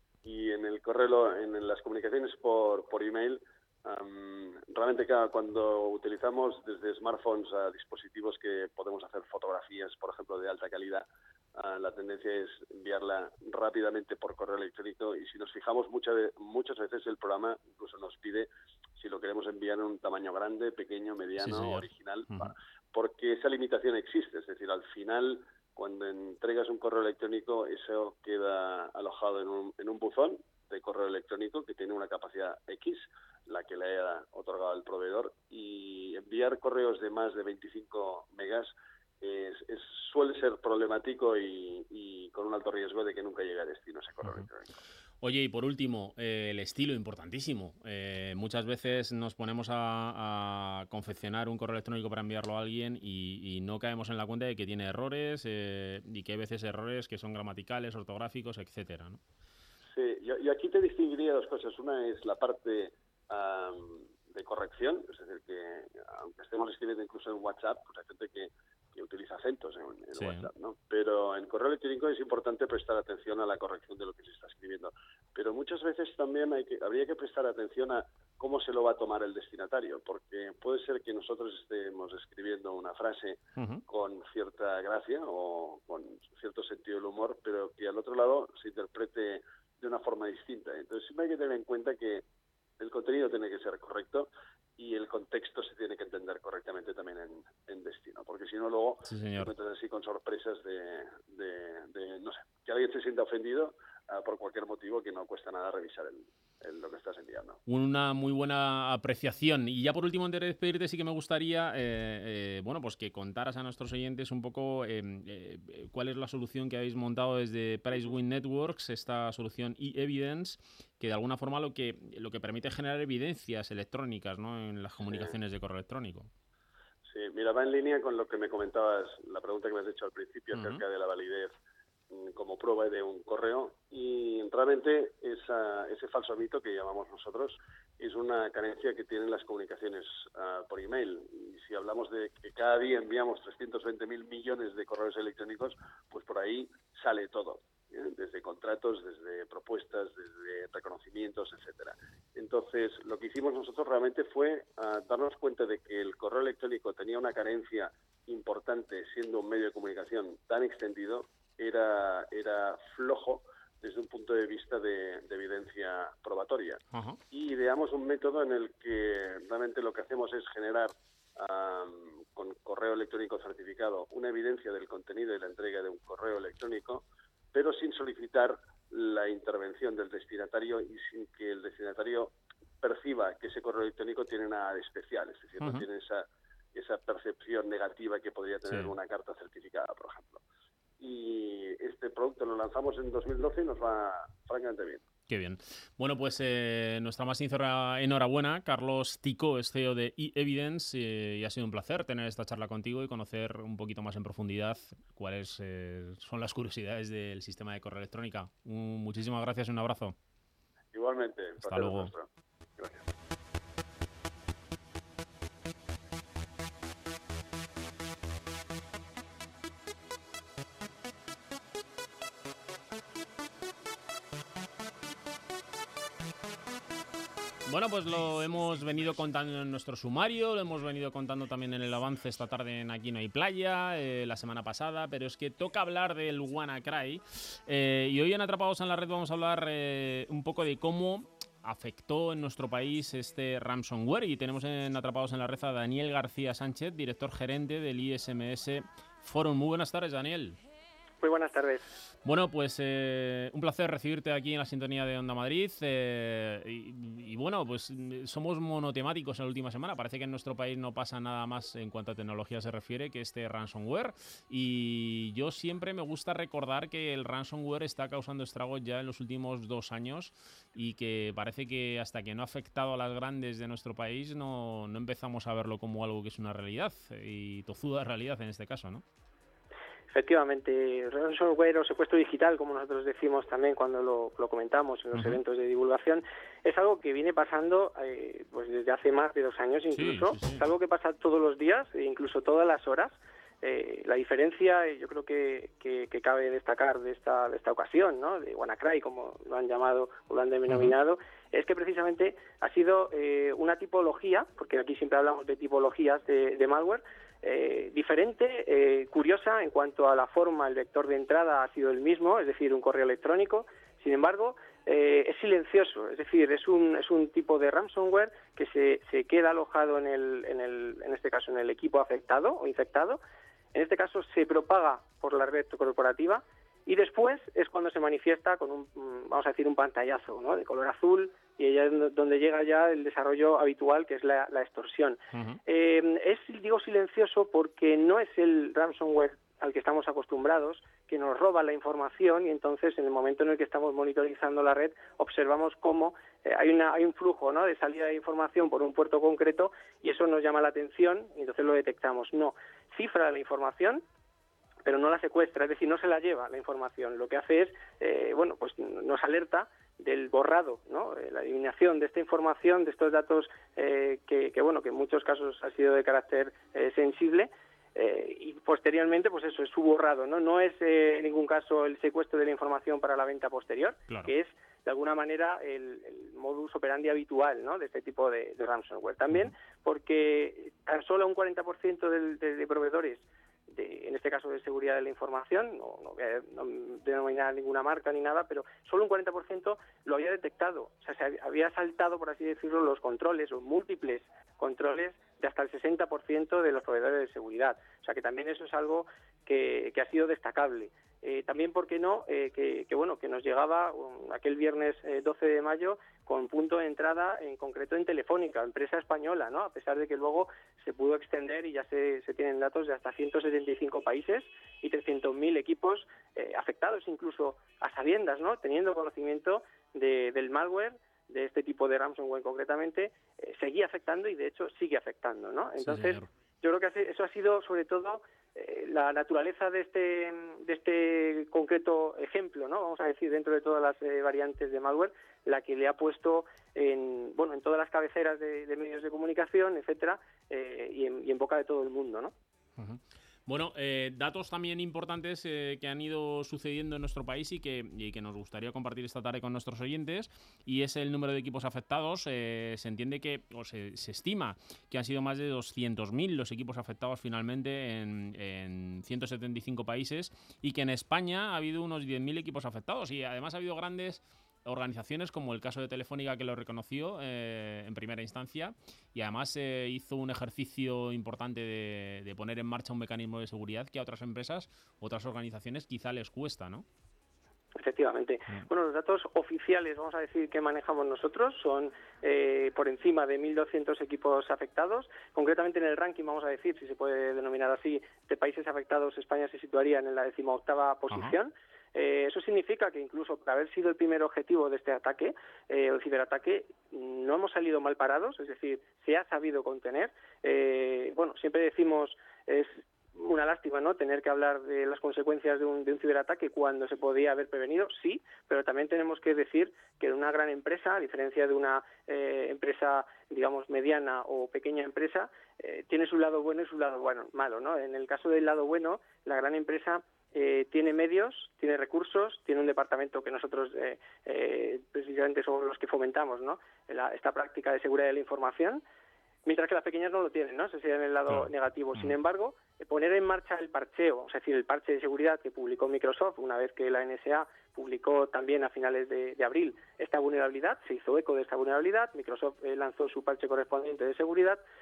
Y en el correo, en las comunicaciones por, por email, realmente cuando utilizamos desde smartphones a dispositivos que podemos hacer fotografías, por ejemplo, de alta calidad, ah, la tendencia es enviarla rápidamente por correo electrónico y si nos fijamos muchas muchas veces el programa incluso nos pide si lo queremos enviar en un tamaño grande, pequeño, mediano, original, porque esa limitación existe, es decir, al final cuando entregas un correo electrónico eso queda alojado en un, en un buzón de correo electrónico que tiene una capacidad X, la que le haya otorgado el proveedor, y enviar correos de más de 25 megas es, suele ser problemático y, con un alto riesgo de que nunca llegue a destino ese correo electrónico. Oye, y por último, eh, el estilo, importantísimo. Eh, muchas veces nos ponemos a, confeccionar un correo electrónico para enviarlo a alguien y, no caemos en la cuenta de que tiene errores eh, y que hay veces errores que son gramaticales, ortográficos, etcétera, ¿no? Sí, yo, aquí te distinguiría dos cosas. Una es la parte de corrección, es decir, que aunque estemos escribiendo incluso en WhatsApp, pues hay gente que, utiliza acentos en, WhatsApp, ¿no? Pero en correo electrónico es importante prestar atención a la corrección de lo que se está escribiendo. Pero muchas veces también hay que, habría que prestar atención a cómo se lo va a tomar el destinatario, porque puede ser que nosotros estemos escribiendo una frase con cierta gracia o con cierto sentido del humor, pero que al otro lado se interprete de una forma distinta. Entonces siempre hay que tener en cuenta que el contenido tiene que ser correcto y el contexto se tiene que entender correctamente también en, destino, porque si no luego sí, te encuentras así con sorpresas de, de, no sé, que alguien se sienta ofendido uh, por cualquier motivo que no cuesta nada revisar el, lo que estás enviando. Una muy buena apreciación. Y ya por último, antes de despedirte, sí que me gustaría eh, eh, bueno, pues que contaras a nuestros oyentes un poco eh, cuál es la solución que habéis montado desde PriceWin Networks, esta solución e-evidence, que de alguna forma lo que, lo que permite generar evidencias electrónicas ¿no? en las comunicaciones de correo electrónico. Sí, mira, va en línea con lo que me comentabas, la pregunta que me has hecho al principio acerca de la validez como prueba de un correo y realmente esa, ese falso mito que llamamos nosotros es una carencia que tienen las comunicaciones uh, por email. Y si hablamos de que cada día enviamos 320 mil millones de correos electrónicos, pues por ahí sale todo, ¿eh? desde contratos, desde propuestas, desde reconocimientos, etcétera. Entonces, lo que hicimos nosotros realmente fue uh, darnos cuenta de que el correo electrónico tenía una carencia importante siendo un medio de comunicación tan extendido era, era flojo desde un punto de vista de, evidencia probatoria. Y ideamos un método en el que realmente lo que hacemos es generar con correo electrónico certificado una evidencia del contenido y la entrega de un correo electrónico, pero sin solicitar la intervención del destinatario y sin que el destinatario perciba que ese correo electrónico tiene nada de especial, es decir, no tiene esa, esa percepción negativa que podría tener una carta certificada, por ejemplo y este producto lo lanzamos en 2012 y nos va francamente bien. Qué bien. Bueno, pues eh, nuestra más sincera enhorabuena. Carlos Tico es CEO de eEvidence eh, y ha sido un placer tener esta charla contigo y conocer un poquito más en profundidad cuáles eh, son las curiosidades del sistema de correo electrónica. muchísimas gracias y un abrazo. Igualmente. Hasta luego. Bueno, pues lo hemos venido contando en nuestro sumario, lo hemos venido contando también en el avance esta tarde en Aquí no hay playa, eh, la semana pasada, pero es que toca hablar del WannaCry. Eh, y hoy en Atrapados en la Red vamos a hablar eh, un poco de cómo afectó en nuestro país este ransomware y tenemos en Atrapados en la Red a Daniel García Sánchez, director gerente del ISMS Forum. Muy buenas tardes, Daniel. Muy buenas tardes. Bueno, pues eh, un placer recibirte aquí en la sintonía de Onda Madrid. eh, y, y bueno, pues somos monotemáticos en la última semana. Parece que en nuestro país no pasa nada más en cuanto a tecnología se refiere que este ransomware. Y yo siempre me gusta recordar que el ransomware está causando estragos ya en los últimos dos años y que parece que hasta que no ha afectado a las grandes de nuestro país no, no empezamos a verlo como algo que es una realidad y tozuda realidad en este caso, ¿no? Efectivamente, ransomware o secuestro digital, como nosotros decimos también cuando lo, lo comentamos en los eventos de divulgación, es algo que viene pasando eh, pues desde hace más de dos años incluso. sí, sí. Es algo que pasa todos los días, e incluso todas las horas. Eh, la diferencia, eh, yo creo que, que, que cabe destacar de esta, de esta ocasión, ¿no? de WannaCry, como lo han llamado o lo han denominado, es que precisamente ha sido eh, una tipología, porque aquí siempre hablamos de tipologías de, de malware, eh, diferente, eh, curiosa en cuanto a la forma, el vector de entrada ha sido el mismo, es decir, un correo electrónico. Sin embargo, eh, es silencioso, es decir, es un, es un tipo de ransomware que se, se queda alojado en, el, en, el, en este caso en el equipo afectado o infectado. En este caso se propaga por la red corporativa y después es cuando se manifiesta con un, mm, vamos a decir, un pantallazo ¿no? de color azul y ahí es donde llega ya el desarrollo habitual que es la, la extorsión. Eh, es, digo, silencioso porque no es el ransomware al que estamos acostumbrados, que nos roba la información y entonces en el momento en el que estamos monitorizando la red observamos cómo eh, hay, una, hay un flujo ¿no? de salida de información por un puerto concreto y eso nos llama la atención y entonces lo detectamos. No, cifra la información, pero no la secuestra, es decir, no se la lleva la información. Lo que hace es, eh, bueno, pues nos alerta del borrado, ¿no? Eh, la eliminación de esta información, de estos datos eh, que, que, bueno, que en muchos casos ha sido de carácter eh, sensible. eh, y posteriormente, pues eso, es su borrado, ¿no? No es eh, en ningún caso el secuestro de la información para la venta posterior, Claro. que es de alguna manera el, el modus operandi habitual, ¿no? De este tipo de, de ransomware. También porque tan solo un 40% del- de, de proveedores de, en este caso de seguridad de la información, no, no voy a ninguna marca ni nada, pero solo un 40% lo había detectado. O sea, se hab- había saltado, por así decirlo, los controles, los múltiples controles de hasta el 60% de los proveedores de seguridad. O sea, que también eso es algo que, que ha sido destacable. Eh, también, ¿por qué no? Eh, que, que, bueno, que nos llegaba um, aquel viernes eh, 12 de mayo con punto de entrada en concreto en Telefónica, empresa española, ¿no? A pesar de que luego se pudo extender y ya se, se tienen datos de hasta 175 países y 300.000 equipos eh, afectados incluso a sabiendas, ¿no? Teniendo conocimiento de- del malware de este tipo de ransomware concretamente, eh, seguía afectando y de hecho sigue afectando, ¿no? Entonces, yo creo que eso ha sido sobre todo eh, la naturaleza de este de este concreto ejemplo, ¿no? Vamos a decir dentro de todas las eh, variantes de malware, la que le ha puesto en bueno en todas las cabeceras de, de medios de comunicación, etcétera, eh, y, en, y en boca de todo el mundo, ¿no? Bueno, eh, datos también importantes eh, que han ido sucediendo en nuestro país y que, que nos gustaría compartir esta tarde con nuestros oyentes, y es el número de equipos afectados. Eh, se entiende que, o se, se estima que han sido más de 200.000 los equipos afectados finalmente en, en 175 países, y que en España ha habido unos 10.000 equipos afectados, y además ha habido grandes organizaciones como el caso de Telefónica que lo reconoció eh, en primera instancia y además eh, hizo un ejercicio importante de, de poner en marcha un mecanismo de seguridad que a otras empresas, otras organizaciones quizá les cuesta, ¿no? Efectivamente. Mm. Bueno, los datos oficiales, vamos a decir, que manejamos nosotros son eh, por encima de 1.200 equipos afectados. Concretamente en el ranking, vamos a decir, si se puede denominar así, de países afectados, España se situaría en la decimoctava posición. Eh, eso significa que incluso por haber sido el primer objetivo de este ataque, eh, el ciberataque, no hemos salido mal parados, es decir, se ha sabido contener. Eh, bueno, siempre decimos es una lástima, ¿no? Tener que hablar de las consecuencias de un, de un ciberataque cuando se podía haber prevenido, sí, pero también tenemos que decir que una gran empresa, a diferencia de una eh, empresa, digamos, mediana o pequeña empresa, eh, tiene su lado bueno y su lado bueno, malo, ¿no? En el caso del lado bueno, la gran empresa eh, tiene medios, tiene recursos, tiene un departamento que nosotros eh, eh, precisamente somos los que fomentamos, ¿no? La- esta práctica de seguridad de la información, mientras que las pequeñas no lo tienen, ¿no? Ese sería en el lado negativo. Sin Mm. embargo, eh, poner en marcha el parcheo, es decir, el parche de seguridad que publicó Microsoft una vez que la NSA publicó también a finales de, de abril esta vulnerabilidad, se hizo eco de esta vulnerabilidad, Microsoft eh, lanzó su parche correspondiente de seguridad